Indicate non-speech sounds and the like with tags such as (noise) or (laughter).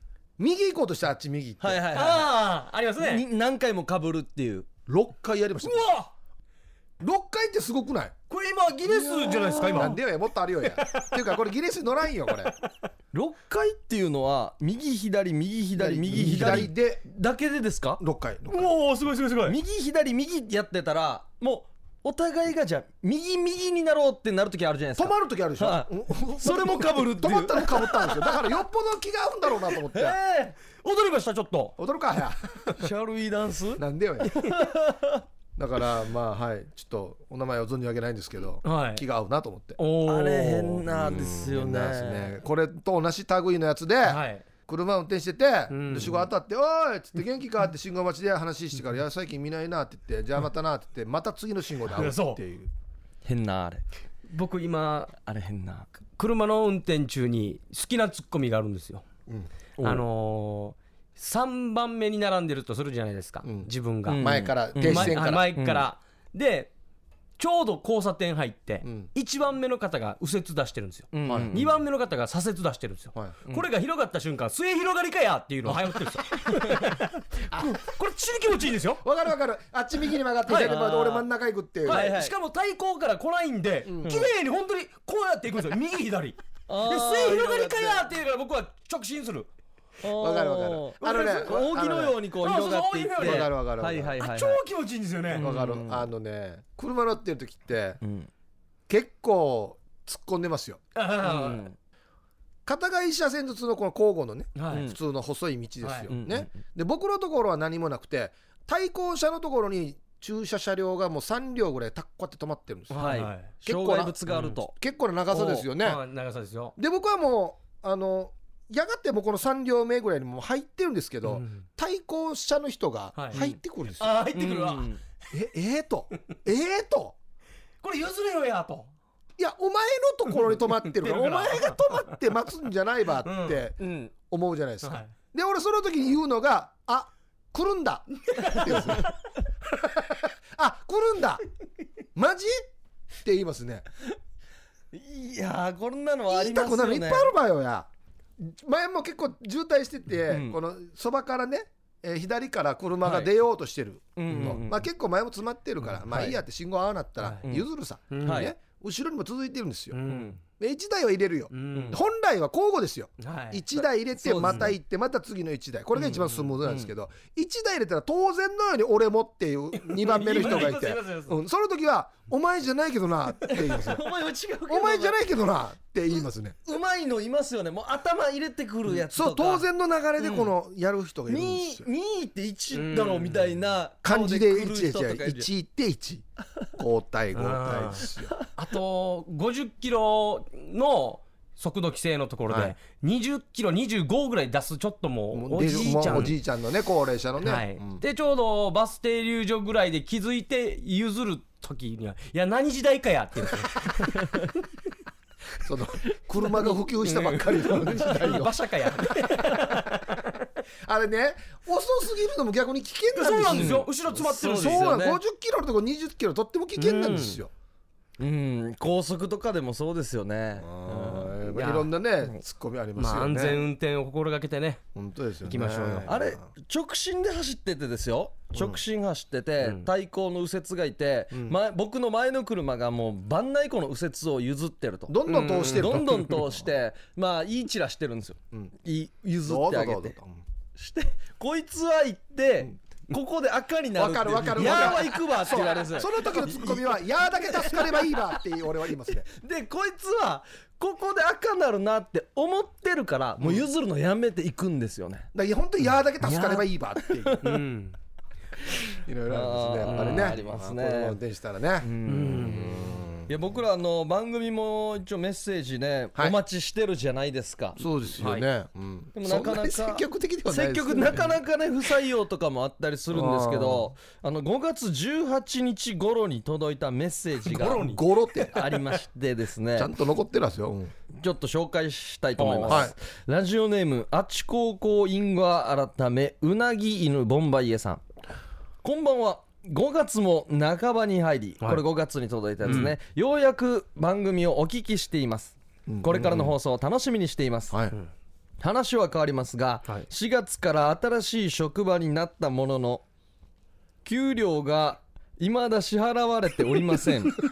右行こうとしてあっち右行って、はいはいはああありますいに何回もかぶるっていう6回やりましたうわ6回ってすごくないこれ今ギネスじゃないですかなんでよやもっとあ (laughs) るよやっていうかこれギネスに乗らんよこれ6回っていうのは右左右 (laughs) 左右左左でだけでですか6回六回おおすごいすごいすごい右左右やってたらもうお互いがじゃあ右右になろうってなる時あるじゃないです止かまる時あるでしょ、はいうんそれも被るってい止うまったのかぶったんですよだからよっぽど気が合うんだろうなと思ってえ踊りましたちょっと踊る (laughs) かやー、シャルイダンスなんでよやだからまあはいちょっとお名前を存じ上げないんですけど、はい気が合うなと思っておあれ変なですよねなんですねこれと同じ類のやつで、はい車運転してて、うんで信号当たって「おい!」っつって「元気か?」って信号待ちで話してから「いや最近見ないな」って言って「じゃあまたな」って言ってまた次の信号で会うっていう変なあれ僕今あれ変な車の運転中に好きなツッコミがあるんですよおうあのー、3番目に並んでるとするじゃないですか、うん自分が、うん前から停前止線から、前から、でちょうど交差点入って、うん一1番目の方が右折出してるんですよ、うんはい2番目の方が左折出してるんですよ、はいこれが広がった瞬間末広がりかやっていうのを流行ってるんですよ (laughs) これ死に気持ちいいんですよわかるわかるあっち右に曲がって左に曲がってはい俺真ん中行くっていう、はいはいしかも対向から来ないんで、綺麗に本当にこうやっていく (laughs) んですよ右左であー末広がりかやっていうから僕は直進するわわかるわかるああののねね、扇のようにこうあのね広がっていって。そうそう扇のようわにかるわかるわかるはいはいはいはあい。超気持ちいいんですよね、わかる、うんあのね車乗ってる時ってうん。結構突っ込んでますよあうん片側一車線ずつのこの交互のねーはい、うん普通の細い道ですはいよ、うんね、で僕のところは何もなくて対向車のところに駐車車両がもう3両ぐらいたっこって止まってるんですよはいはい。障害物があると。結構な長さですよねまあ長さですよで僕はもうあのやがてもうこの3両目ぐらいにもう入ってるんですけど、うん対向車の人がはい入ってくるんですよ、あー入ってくるわ、うんええー、とええとこれ譲れよやといやお前のところに止まってるから (laughs) 出おるから前が止まって待つんじゃないわってうん。思うじゃないですか、はいで俺その時に言うのが「あ来るんだ」って言うんです (laughs) よあ来るんだマジ?」って言いますねいやーこんなのはあ言りいまたすくなよるいっぱいねあ。るわよや前も結構渋滞してて、うんこのそばからね、えー左から車が出ようとしてるうんの、うんうんまあ、結構前も詰まってるから、まあいいやって信号合わなったらはい譲るさ、うんはいね、後ろにも続いてるんですよ、んで1台は入れるよ、うん本来は交互ですよはい1台入れそうでてすねまた行ってまた次の1台これが一番スムーズなんですけど1台入れたら当然のように俺もっていう2番目の人がいてますますますうんその時は「お前じゃないけどな」って言いますお前は違うけど。お前じゃい。ないけどな」って言いますねうまいのいますよね。もう頭入れてくるやつとか。そう当。然の流れでこのやる人がいるんで二すよ二って一だろうみたいな漢顔字でで来る1人とかい一るじ一って1交代交代ですよあと50キロの速度規制のところはでい20キロ25ぐらい出すちょっともうおじいちゃもうんおじいちゃんのね高齢者のね、はいうんでちょうどバス停留所ぐらいで気づいて譲る時には「いや何時代かや」って言うん (laughs) ですよその車が普及したばっかりの時代を馬車かやあれね遅すぎるのも逆に危険なんですよそうなんですよ後ろ詰まってるそしうそうですよなねの、50キロのとこ20キロとっても危険なんですゃよ。ん。うん。高速とかでもそうですよね。うんいやいろんなね、ツッコミありますまあよ安全ね。運転を心がけてね本当ですよね。行きましょうよあれ直進で走っててですよ直進走ってて、対向の右折がいて、前僕の前の車がもう番内湖の右折を譲ってるとどんどん通してると。どんどん通 (laughs) してまあいいチラしてるんですよ、いい譲どっうてあぞげどうぞて。してこいつは行って、ここで赤になるってわかるわかるいやーは行くわって言われるんですよその時のツッコミは、いやーだけ助かればいいわって俺は言いますね。でこいつはここで赤になるなって思ってるからもう譲るのやめていくんですよね、だから本当にやーだけ助かればいいわっていう。うんいろいろありますね、やっぱりうね。んありますねこの運転したらね。いや僕らあの番組も一応メッセージね、はいお待ちしてるじゃないですかそうですよね。うんでもなそんかななかに積極的ではない積です極よねなかなかね不採用とかもあったりするんですけどあの5月18日頃に届いたメッセージが頃にゴロって。ありましてですね (laughs) ちゃんと残ってるんですよ。うんちょっと紹介したいと思います、はいラジオネームあち高校インゴア改めうなぎ犬ボンバイエさんこんばんは5月も半ばに入り、はいこれ5月に届いたやつね、ようやく番組をお聞きしています、これからの放送を楽しみにしています、はい話は変わりますが、はい4月から新しい職場になったものの給料が未だ支払われておりま (laughs) せん